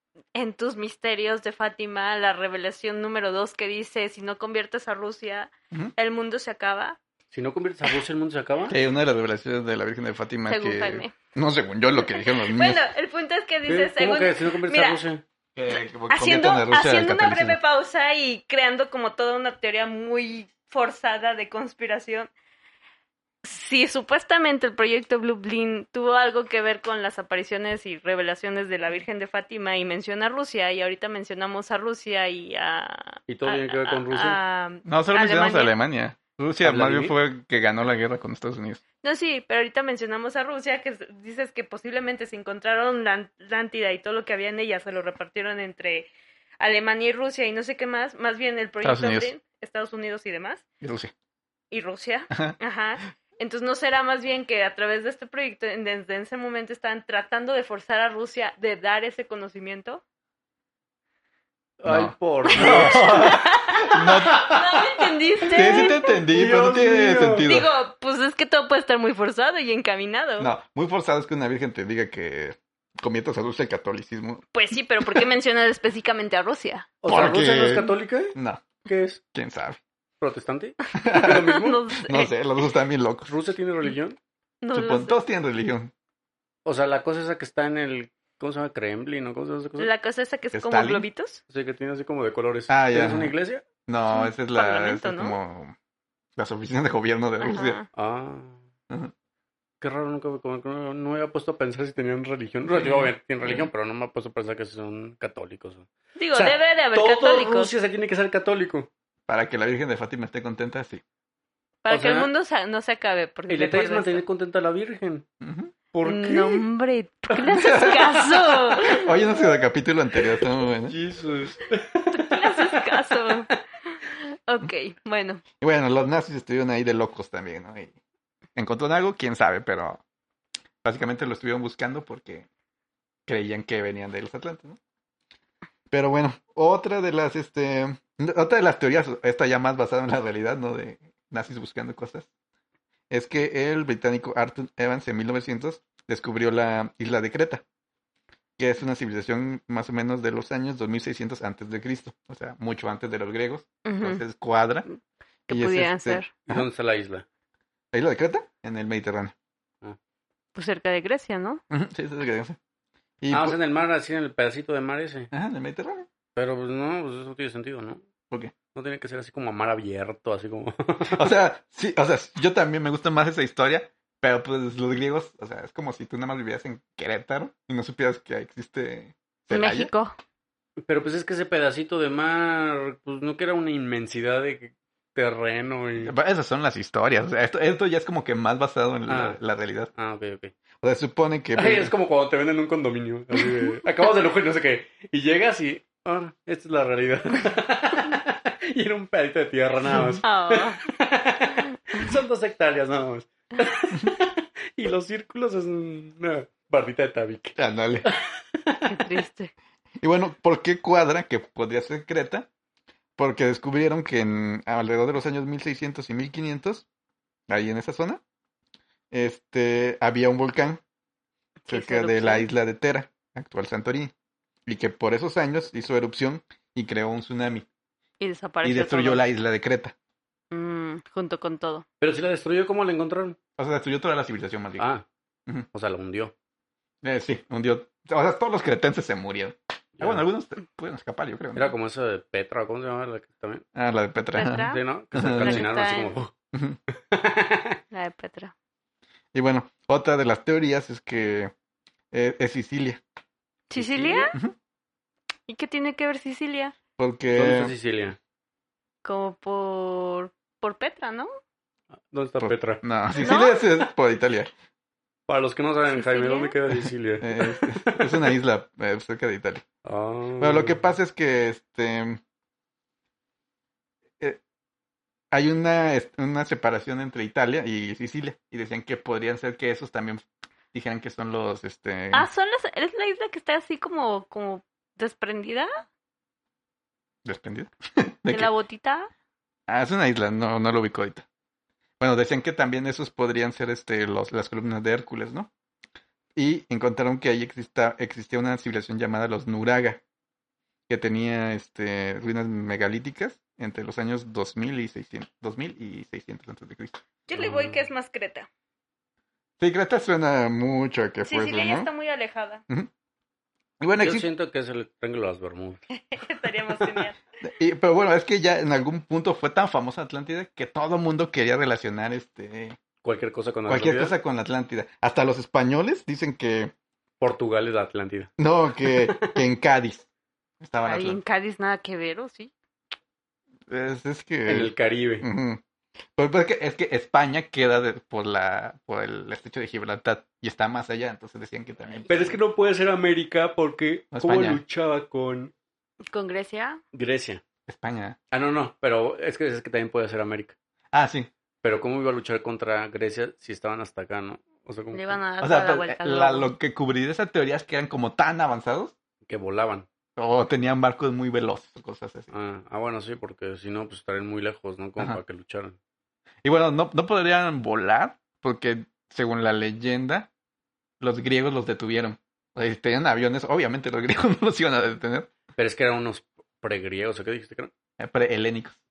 en tus misterios de Fátima la revelación número dos que dice si no conviertes a Rusia, Ujú. Ah, el mundo se acaba? Si no conviertes a Rusia, el mundo se acaba. Sí, una de las revelaciones de la Virgen de Fátima Según que... Jaime. No, según yo, lo que dijeron los niños. Bueno, el punto es que ¿Qué? dice ¿Cómo según... que si no conviertes Mira, a Rusia? que- que Haciendo, conviertan a Rusia al haciendo una catolicismo. breve pausa y creando como toda una teoría muy forzada de conspiración. Si supuestamente el proyecto Blue Blin tuvo algo que ver con las apariciones y revelaciones de la Virgen de Fátima y menciona a Rusia, y ahorita mencionamos a Rusia y a. ¿Y todo a- tiene que ver con a- Rusia? a- No, solo mencionamos a Alemania. Alemania. Rusia ¿A más bien Vladimir? fue que ganó la guerra con Estados Unidos. No, sí, pero ahorita mencionamos a Rusia, que s- dices que posiblemente se encontraron la Atlántida y todo lo que había en ella se lo repartieron entre Alemania y Rusia y no sé qué más. Más bien el proyecto Estados Unidos. Brin, Estados Unidos y demás, Y Rusia. y Rusia. Ajá. Ajá. Entonces, ¿no será más bien que a través de este proyecto, en- desde ese momento, estaban tratando de forzar a Rusia de dar ese conocimiento? Ay, No. por Dios. No, sí, ¿No me sí entendiste? te entendí, pero no Dios tiene mío. sentido. Digo, pues es que todo puede estar muy forzado y encaminado. No, muy forzado es que una virgen te diga que comienzas a dulce el catolicismo. Pues sí, pero ¿por qué mencionas específicamente a Rusia? O sea, Porque- ¿Rusia no es católica? No, ¿Qué es? quién sabe. ¿Protestante? ¿Es lo mismo? No sé. No sé, los dos están bien locos. ¿Rusia tiene religión? Eh. no lo Supongo- sé. todos tienen religión. O sea, la cosa esa que está en el... ¿Cómo se llama? ¿Kremlin o cómo se llama esa cosa? La cosa esa que es como ¿Stalin? globitos. O sea, que tiene así como de colores. Ah, ya. ¿Tienes una iglesia? No, Es un esa es la parlamento, esa es ¿no? como las oficinas de gobierno de Rusia. Ajá. Ah. Ajá. Qué raro, nunca me, como que no, no me había puesto a pensar si tenían religión. No, digo, obviamente tienen religión, pero no me ha puesto a pensar que si son católicos. Digo, O sea, debe de haber Todo católicos Rusia se tiene que ser católico. Para que la Virgen de Fátima esté contenta, sí. para o que el sea, mundo sa- no se acabe. Porque El detalle es recuerdo mantener esto. contenta a la Virgen. Ujú. ¿Por qué? Mm, No, hombre, ¿por qué le haces caso? Oye, no sé, el capítulo anterior está muy bueno. Jesus. ¿Por qué le haces caso? Ok, bueno. Y bueno, los nazis estuvieron ahí de locos también, ¿no? Y encontraron algo, quién sabe, pero básicamente lo estuvieron buscando porque creían que venían de los Atlantes, ¿no? Pero bueno, otra de las, este, otra de las teorías, esta ya más basada en la realidad, ¿no? De nazis buscando cosas, es que el británico Arthur Evans en 1900 descubrió la isla de Creta, que es una civilización más o menos de los años 2600 antes de Cristo, o sea, mucho antes de los griegos. Ujú, Mm, Entonces cuadra. que y es pudieran este- ser. ¿Y dónde está la isla? ¿Ahí lo decreta? En el Mediterráneo. Pues cerca de Grecia, ¿no? Ujú, Sí, eso es Grecia. Y Ah, o pu- sea, en el mar, así en el pedacito de mar ese. Ajá, en el Mediterráneo. Pero pues no, pues eso no tiene sentido, ¿no? ¿Por qué? No tiene que ser así como a mar abierto, así como... O sea, sí, o sea, yo también me gusta más esa historia, pero pues los griegos, o sea, es como si tú nada más vivieras en Querétaro y no supieras que existe Celaya. México. Pero pues es que ese pedacito de mar, pues no que era una inmensidad de terreno y... Pero Esas son las historias. O sea, esto, esto ya es como que más basado en la, Ah. la realidad. Ah, ok, ok. O sea, supone que. Ay, es como cuando te venden un condominio. Así de, acabas de lujo y no sé qué. Y llegas y. Ah, esta es la realidad. y era un pedacito de tierra nada más. Ah, Son dos hectáreas nada más. y los círculos es una barrita de tabique. Ándale. qué triste. Y bueno, ¿por qué cuadra que podría ser Creta? Porque descubrieron que en alrededor de los años 1600 y 1500, ahí en esa zona, este, había un volcán Sí, cerca su de la erupción. isla de Tera, actual Santorini, y que por esos años hizo erupción y creó un tsunami Y y desapareció. destruyó todo. la isla de Creta. Mm, junto con todo. Pero si la destruyó, ¿cómo la encontraron? O sea, destruyó toda la civilización más bien. Ah, Ujú. o sea, la hundió. Eh, sí, hundió. O sea, todos los cretenses se murieron. Ah, bueno, algunos te- pudieron escapar, yo creo. ¿no? Era como esa de Petra, ¿cómo se llamaba la que también? Ah, la de Petra. ajá. Petra. Sí, ¿no? Que se Ajá. calcinaron así La que como. "Oh, Ujú. La de Petra. Y bueno, otra de las teorías es que eh, es Sicilia, ¿Sicilia? Ujú. ¿Y qué tiene que ver Sicilia? ¿Dónde está porque Sicilia? Como por, por Petra, ¿no? ¿Dónde está Por- Petra? no, Sicilia es, es por Italia, Para los que no saben, Jaime, ¿Sicilia? ¿dónde queda Sicilia? Eh, es, es una isla eh, cerca de Italia. Ah. Bueno, lo que pasa es que este eh, hay una, es- una separación entre Italia y Sicilia y decían que podrían ser que esos también dijeran que son los este Ah, son las, es la isla que está así como, como desprendida desprendidos. de, De que- la botita. Ah, es una isla, no, no lo ubico ahorita. Bueno, decían que también esos podrían ser este, los, las columnas de Hércules, ¿no? Y encontraron que ahí exista, existía una civilización llamada los Nuraga, que tenía este, ruinas megalíticas entre los años 2000 y 600, 2000 y 600 antes de Cristo. Yo le voy que es más Creta. Sí, Creta suena mucho a que fue eso, Sicilia ya ¿no? está muy alejada. Y bueno, Yo existe- siento que es el Triángulo de las Bermudas. Estaría más genial. y- pero bueno, es que ya en algún punto fue tan famosa Atlántida que todo mundo quería relacionar este, Cualquier cosa con Atlántida. cualquier cosa con la Atlántida. Hasta los españoles dicen que Portugal es la Atlántida. No, que, que en Cádiz. Estaban Ahí en Cádiz nada que ver, ¿o sí? Es, es que. En el Caribe. Ujú. Pero- pero es que, es que España queda de- por la por el estrecho de Gibraltar y está más allá, entonces decían que también. Pero es que no puede ser América porque No, Cuba España. luchaba con Con Grecia. Grecia. España. Ah, no, no, pero es que es que también puede ser América. Ah, sí. Pero ¿cómo iba a luchar contra Grecia si estaban hasta acá, no? O sea, como Le van a dar O toda sea, la pero, vuelta. eh, al la- globo. lo que cubría esa teoría es que eran como tan avanzados que volaban. o tenían barcos muy veloces o cosas así. Ah, ah, bueno, sí, porque si no, pues estarían muy lejos, ¿no? Como Ajá. para que lucharan. Y bueno, no, no podrían volar porque, según la leyenda, los griegos los detuvieron. O sea, si tenían aviones, obviamente los griegos no los iban a detener. Pero es que eran unos pregriegos, ¿o qué dijiste que eran? Eh, Prehelénicos.